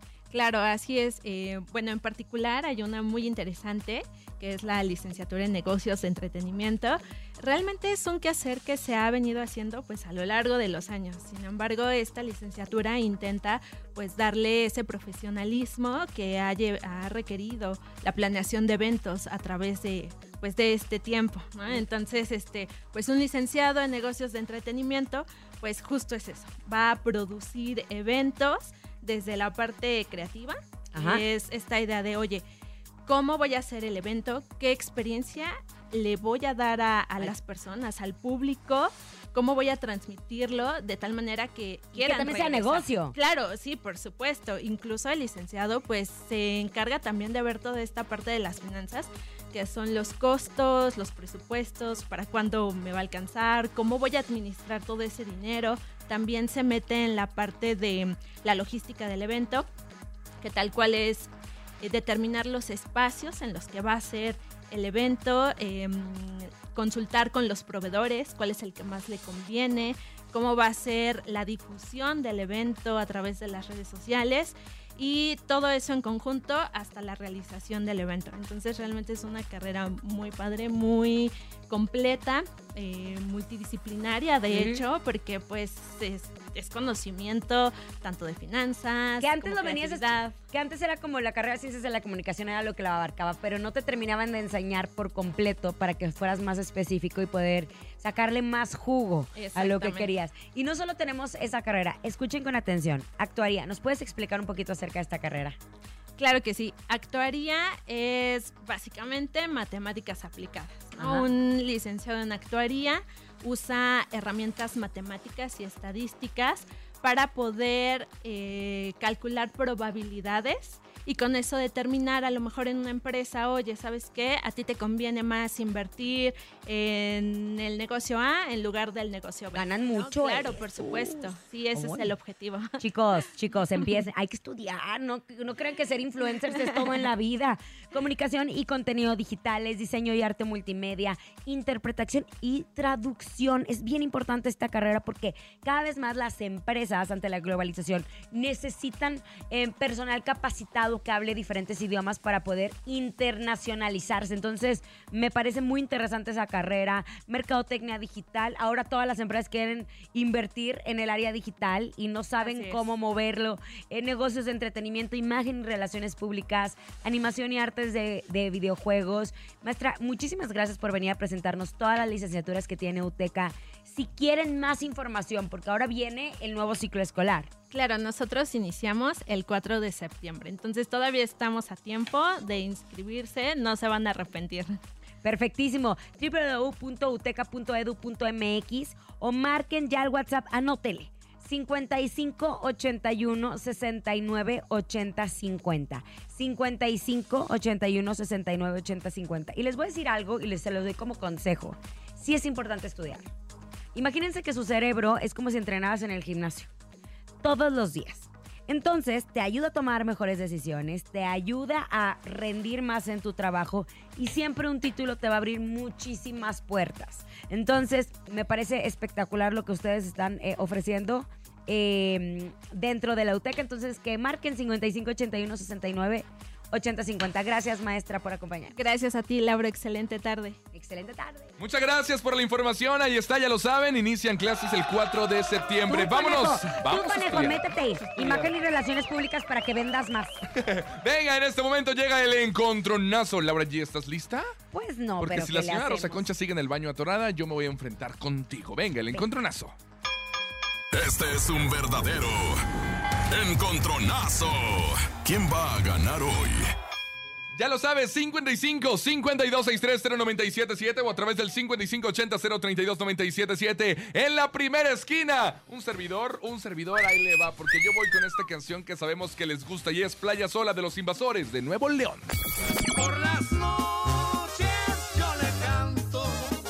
Claro, así es. Eh, bueno, en particular hay una muy interesante, que es la licenciatura en negocios de entretenimiento. Realmente es un quehacer que se ha venido haciendo pues a lo largo de los años. Sin embargo, esta licenciatura intenta pues darle ese profesionalismo que ha, lle- ha requerido la planeación de eventos a través de pues de este tiempo, ¿no? Entonces, este, pues un licenciado en negocios de entretenimiento, pues justo es eso, va a producir eventos desde la parte creativa, Ajá. que es esta idea de, oye, ¿cómo voy a hacer el evento? ¿Qué experiencia le voy a dar a, a las personas, al público? cómo voy a transmitirlo de tal manera que que quieran también sea regresar. negocio. Claro, sí, por supuesto. Incluso el licenciado pues se encarga también de ver toda esta parte de las finanzas, que son los costos, los presupuestos, para cuándo me va a alcanzar, cómo voy a administrar todo ese dinero. También se mete en la parte de mm, la logística del evento, que tal cual es eh, determinar los espacios en los que va a ser el evento, eh, consultar con los proveedores cuál es el que más le conviene, cómo va a ser la difusión del evento a través de las redes sociales y todo eso en conjunto hasta la realización del evento. Entonces realmente es una carrera muy padre, muy completa, eh, multidisciplinaria de Ujú. hecho, porque pues es, es conocimiento tanto de finanzas, Que antes como lo venías estu- creatividad. que antes era como la carrera de ciencias de la comunicación era lo que la abarcaba, pero no te terminaban de enseñar por completo para que fueras más específico y poder sacarle más jugo a lo que Exactamente. querías. Y no solo tenemos esa carrera, escuchen con atención. Actuaría, ¿nos puedes explicar un poquito acerca de esta carrera? Claro que sí. Actuaría es básicamente matemáticas aplicadas. ¿no? Ajá. Un licenciado en actuaría usa herramientas matemáticas y estadísticas para poder eh, calcular probabilidades y con eso determinar a lo mejor en una empresa, oye, ¿sabes qué? A ti te conviene más invertir en el negocio A en lugar del negocio B. Ganan ¿no? mucho, Claro, eh. por supuesto. Sí, ese es Uy. el objetivo. Chicos, chicos, empiecen. Hay que estudiar. No, no crean que ser influencers es todo en la vida. Comunicación y contenido digitales, diseño y arte multimedia, interpretación y traducción. Es bien importante esta carrera porque cada vez más las empresas ante la globalización necesitan eh, personal capacitado que hable diferentes idiomas para poder internacionalizarse. Entonces, me parece muy interesante esa carrera. Mercadotecnia digital. Ahora todas las empresas quieren invertir en el área digital y no saben Así es. cómo moverlo. En negocios de entretenimiento, imagen y relaciones públicas, animación y artes de, de videojuegos. Maestra, muchísimas gracias por venir a presentarnos todas las licenciaturas que tiene UTECA. Si quieren más información, porque ahora viene el nuevo ciclo escolar. Claro, nosotros iniciamos el 4 de septiembre, entonces todavía estamos a tiempo de inscribirse, no se van a arrepentir. Perfectísimo. www.uteca.edu.mx o marquen ya el WhatsApp, anótele. 55 81 69 80 50. 55 81 69 80 50. Y les voy a decir algo y les se los doy como consejo. Sí es importante estudiar. Imagínense que su cerebro es como si entrenaras en el gimnasio todos los días. Entonces, te ayuda a tomar mejores decisiones, te ayuda a rendir más en tu trabajo y siempre un título te va a abrir muchísimas puertas. Entonces, me parece espectacular lo que ustedes están eh, ofreciendo eh, dentro de la UTEC. Entonces, que marquen 5581 69 8050. Gracias, maestra, por acompañarnos. Gracias a ti, Laura, excelente tarde. Excelente tarde. Muchas gracias por la información. Ahí está, ya lo saben. Inician clases el 4 de septiembre. Tú, Vámonos. conejo, Vamos tú, a conejo, estudiar. métete. Imagen y relaciones públicas para que vendas más. Venga, en este momento llega el encontronazo. Laura G, ¿estás lista? Pues no, Porque pero si la ¿qué le señora Rosa hacemos? Concha sigue en el baño atorada, yo me voy a enfrentar contigo. Venga, el encontronazo. Este es un verdadero encontronazo. ¿Quién va a ganar hoy? Ya lo sabes, 55 52 63 0977 o a través del 55 80 032 977 en la primera esquina. Un servidor, un servidor, ahí le va, porque yo voy con esta canción que sabemos que les gusta y es Playa Sola de los Invasores de Nuevo León. Por las noches yo le canto